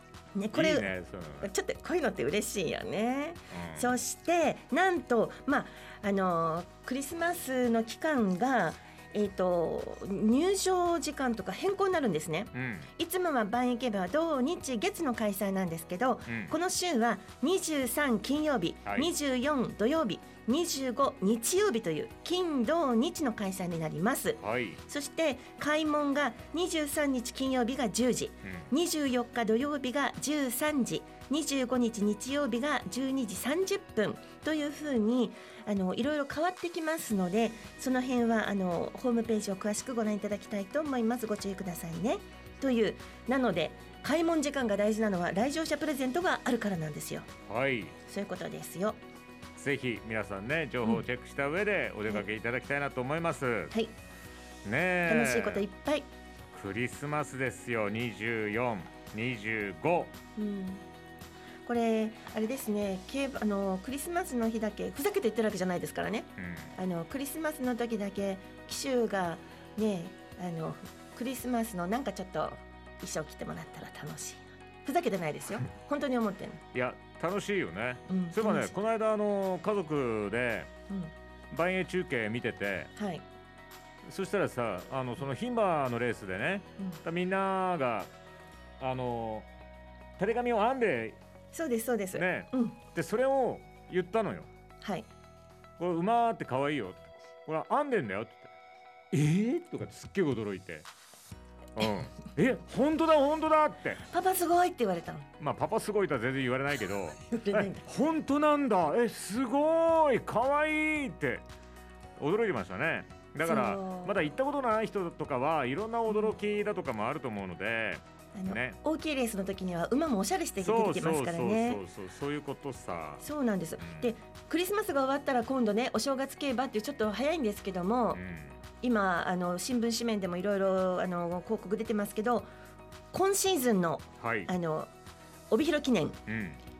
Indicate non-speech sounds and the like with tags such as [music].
ね、ーこれいいねそういうのねちょっとこういうのって嬉しいよね。うんそしてなんと、まああのークリスマスの期間が、えー、と入場時間とか変更になるんですね。うんいつもは万円競馬は土日月の開催なんですけど、うんこの週は23金曜日、はい24土曜日25日曜日という金土日の開催になります。はい、うん、そして開門が23日金曜日が10時、24日土曜日が13時25日日曜日が12時30分というふうにあのいろいろ変わってきますのでその辺はあのホームページを詳しくご覧いただきたいと思いますご注意くださいねというなので開門時間が大事なのは来場者プレゼントがあるからなんですよはいそういうことですよぜひ皆さんね情報をチェックした上でお出かけいただきたいなと思います、はいねえ楽しいこといっぱい、クリスマスですよ2425うんこれあれですね競馬あのクリスマスの日だけふざけて言ってるわけじゃないですからねうんあのクリスマスの時だけ紀州がねあのクリスマスのなんかちょっと衣装着てもらったら楽しいなふざけてないですよ本当に思ってる、いや楽しいよね、うん、そういえばね楽しこの間あの家族でいうん万栄中継見ててはい、そしたらさあのその牝馬のレースでねうん、みんながあのたれ紙を編んでそうですそうです、ねうんでそれを言ったのよはいこれ馬って可愛いよってこれ編んでんだよって言ってえー、とかってすっげえ驚いてうんえ本当だ本当だってパパすごいって言われたのまあパパすごいとは全然言われないけど言われないんだえ本当なんだえすごい可愛いって驚いてましたねだからそうまだ行ったことない人とかはいろんな驚きだとかもあると思うので [laughs] あの、ね大きいレースの時には馬もおしゃれして出そうてそきまうそうすそうからそうねそうそういうことさそうなんですでクリスマスが終わったら今度ねお正月競馬っていうちょっと早いんですけども、うん今あの新聞紙面でもいろいろあの広告出てますけど今シーズンのはいあの帯広記念うん